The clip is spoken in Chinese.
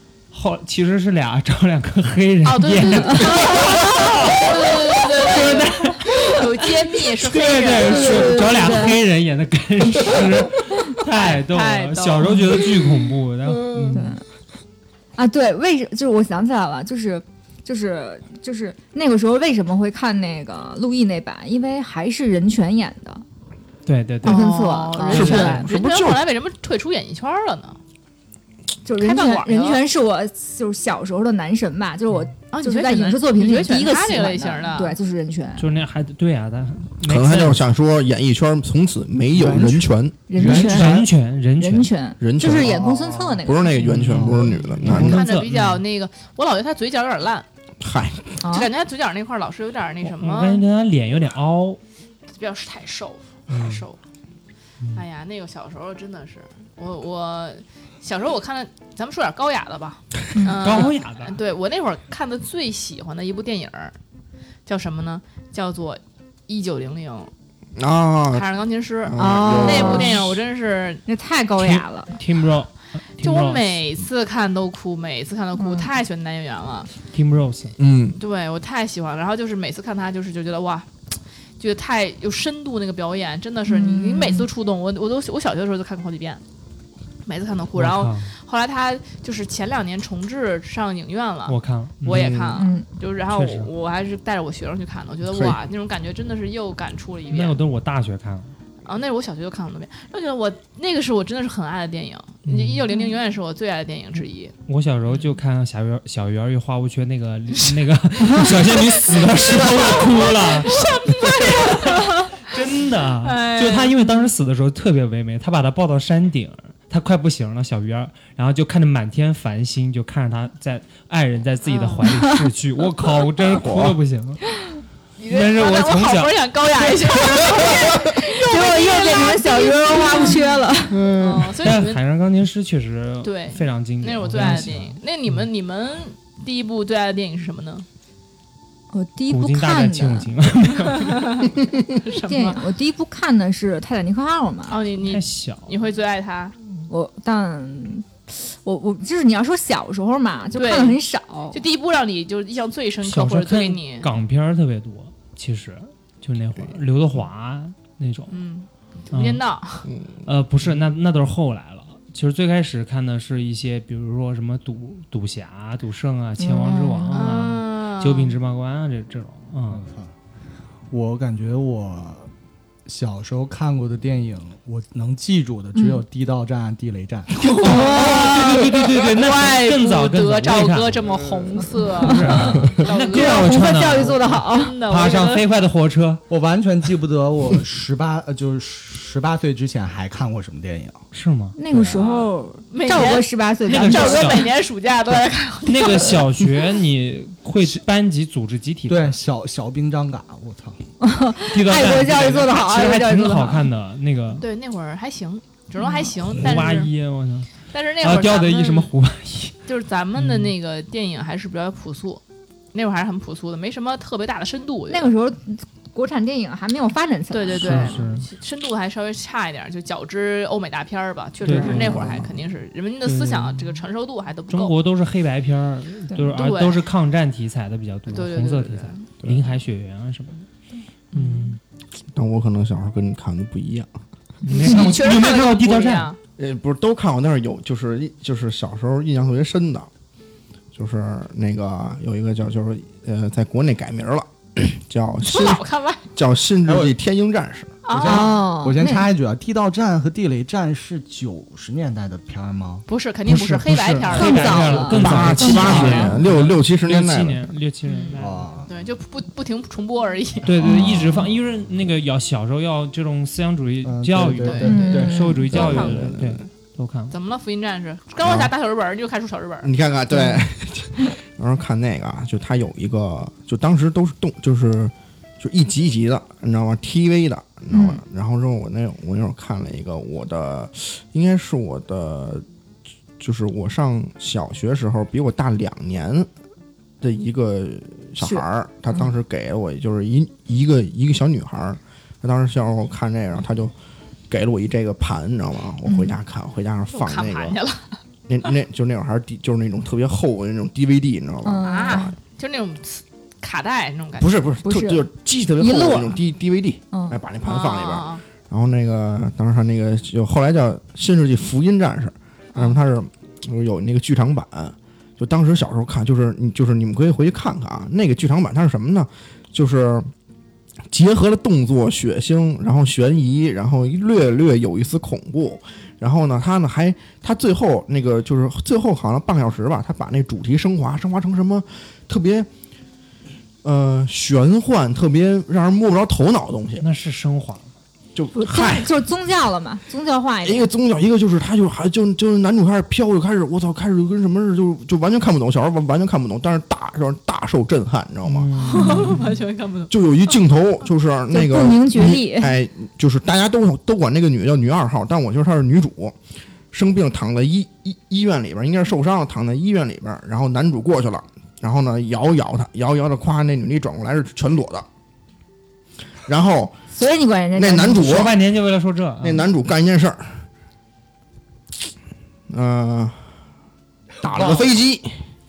后其实是俩找两个黑人哦，对对演对对对的，对对对对，有揭秘是黑对人，是找俩黑人演的干尸，太逗太了。逗小时候觉得巨恐怖，然后嗯啊，对，为什就是我想起来了，就是。就是就是那个时候为什么会看那个陆毅那版？因为还是任泉演的，对对对哦，哦人是不是权，是人不是权就后来为什么退出演艺圈了呢？就任开饭馆泉去了任泉是我就是小时候的男神吧，就是我啊，你就觉是得在选影视作品你里觉得第选一个他喜这个欢类型的，对，，就是任泉，就是那还对呀，但可能他就是想说，演艺圈从此没有人权，任人泉人权人权任泉人权就是演公孙策那个，不是那个源泉，嗯不是女的，嗯男的。看着比较那个，我老觉得他嘴角有点烂，嗨，啊就感觉他嘴角那块儿老是有点那什我感么，觉他脸有点凹，比较太瘦，太瘦。哎呀，那个小时候真的是，我我小时候我看了，咱们说点高雅的吧，嗯，高雅的。 对我那会儿看的最喜欢的一部电影儿叫什么呢？叫做《一九零零啊，海上钢琴师》哦那部有啊电影，我真是那太高雅了， Tim Rose，就我每次看都哭，每次看都哭，嗯太喜欢男演员了。 Tim Rose，嗯，对我太喜欢了，然后就是每次看他，就是就觉得哇，觉得太有深度，那个表演真的是你，你每次都触动我，我都我小学的时候就看过好几遍，每次看都哭。然后后来他就是前两年重置上影院了，我看了，啊我也看了，嗯，就是然后确实我还是带着我学生去看的，我觉得嘿哇，那种感觉真的是又感触了一嗯那遍个。都是我大学看的，啊，那是我小学就看了很多遍，我觉得我那个是我真的是很爱的电影，嗯一九零零永远是我最爱的电影之一。我小时候嗯就看小鱼儿小鱼儿与花无缺那个那个小仙女死的时候我哭 了， 真的，哎就她因为当时死的时候特别唯美，她把她抱到山顶。她快不行了，小鱼儿，然后就看着满天繁星，就看着她在爱人在自己的怀里逝嗯去。我靠，我真是哭的不行了。但是我我从好小不容易想高雅一下，结果又变成小鱼儿花不缺了， 嗯，所以但你《们海上钢琴师》确实对非常经典，那是我我最非常爱的喜电欢影。那你嗯们你们第一部最爱的电影是什么呢？我第一古部今大看战的秦俑情，什电么影？，我第一部看的是《泰坦尼克号》嘛，哦，你你太小了。你会最爱它？我但我我就是你要说小时候嘛，就对看的很少就，第一部让你就是印象最深刻，小时或候者最给看你港片儿特别多，其实就那会儿刘德华那种，嗯《嗯无间道》呃，不是，那那都是后来了。其实最开始看的是一些，比如说什么赌赌侠、赌圣啊、千王之王啊、啊九品芝麻官啊这这种，嗯，我操 我感觉我小时候看过的电影，我能记住的只有《地道战》《地雷战》对对对对对，那怪更早不更早，得赵哥这这么红 色，赵嗯那更哥让我红穿色教育的，做 得好，真的，啊爬我上觉 得飞快的火车， 我完全记不得我十八呃，就是十八岁之前还看过什么电影。是吗？那个时候啊每赵哥年十八岁吧，那个时赵候哥每年暑假都在 看，那个小学你会班级组织集体对，小小兵张嘎，我操！地道战爱国教育做得好其实爱国教还育挺做得好好看的。那个对那会儿还行，只能还行，胡八但是一，嗯啊我操，但是那然会后儿刁咱德一们什么嗯胡八就是咱们的那个电影还是比较朴素，那会儿还是很朴素的，没什么特别大的深度。我觉得那个时候国产电影还没有发展起来，对对对，是深度还稍微差一点，就较之欧美大片儿吧，确实对是那会儿还肯定是人们的思想这个承受度还都不中够。国都是黑白片儿，对就是而对都是抗战题材的比较多，对对红对色对题对材，《林海雪原》啊什么的。嗯，但我可能小时候跟你看的不一样。你没看过？你确实你有没有看过《地道不一战样？呃，不是都看过，但是有就是一就是小时候印象特别深的，就是那个有一个叫就是呃，在国内改 名了，叫我新老看外叫《新世纪天鹰战士》，啊，哦，我先那插一句啊，《地道战》和《地雷战》是九十年代的片儿吗？不是肯定是是黑白片儿不是黑更白片早儿了更早八了七八十啊年，六六七十六年代了。七哦年六七年代。哇，对，就不不停重播而已。对对，哦一直放，因为那个要小时候要这种思想主义教育嗯嘛对对，对对对社会主义教育对的对，对对，都看过。怎么了？福音战士刚往下打小日本儿，你就开出小日嗯本儿。嗯你看看，对， 然后看那个啊，就他有一个，就当时都是动，就是就一集一集的，你知道吗？TV 的，你知道吗？嗯然后之后我那我那会儿看了一个，我的应该是我的，就是我上小学时候比我大两年的一个小孩儿，他当时给我就是一一个一个小女孩儿，她当时小时候看这个，然后她就。给了我一这个盘，你知道吗？我回家看，回家上又放看那个盘去了那 那就那会儿还是 D，就是那种特别厚的那种 DVD，你知道吗？嗯啊，就那种卡带那种感觉。不是不是，不特是就是机器特别厚的那种 D DVD，哎，嗯把那盘放里边儿。啊然后那个当时他那个就后来叫《新世纪福音战士》，然后他是就是有那个剧场版，就当时小时候看，就是你就是你们可以回去看看啊。那个剧场版它是什么呢？就是结合了动作、血腥，然后悬疑，然后略略有一丝恐怖。然后呢，他呢还他最后那个就是最后好像半个小时吧，他把那主题升华，升华成什么特别呃玄幻、特别让人摸不着头脑的东西，那是升华，就不嗨宗。就是宗教了嘛，宗教化一一点，个宗教，一个就是他就还就就是男主开始飘，就开始我操，开始跟什么似的，就就完全看不懂，小时候完完全看不懂，但是大让人大受震撼，你知道吗？嗯 啊，完全看不懂。就有一镜头就是那个就不明觉厉女哎，就是大家都都管那个女叫女二号，但我觉得她是女主，生病躺在医医医院里边，应该是受伤了，躺在医院里边，然后男主过去了，然后呢摇摇她，摇摇的夸那女的一转过来是全裸的，然后所以你管人家那男主说半天就为了说这，啊那男主干一件事儿，嗯、打了个飞机，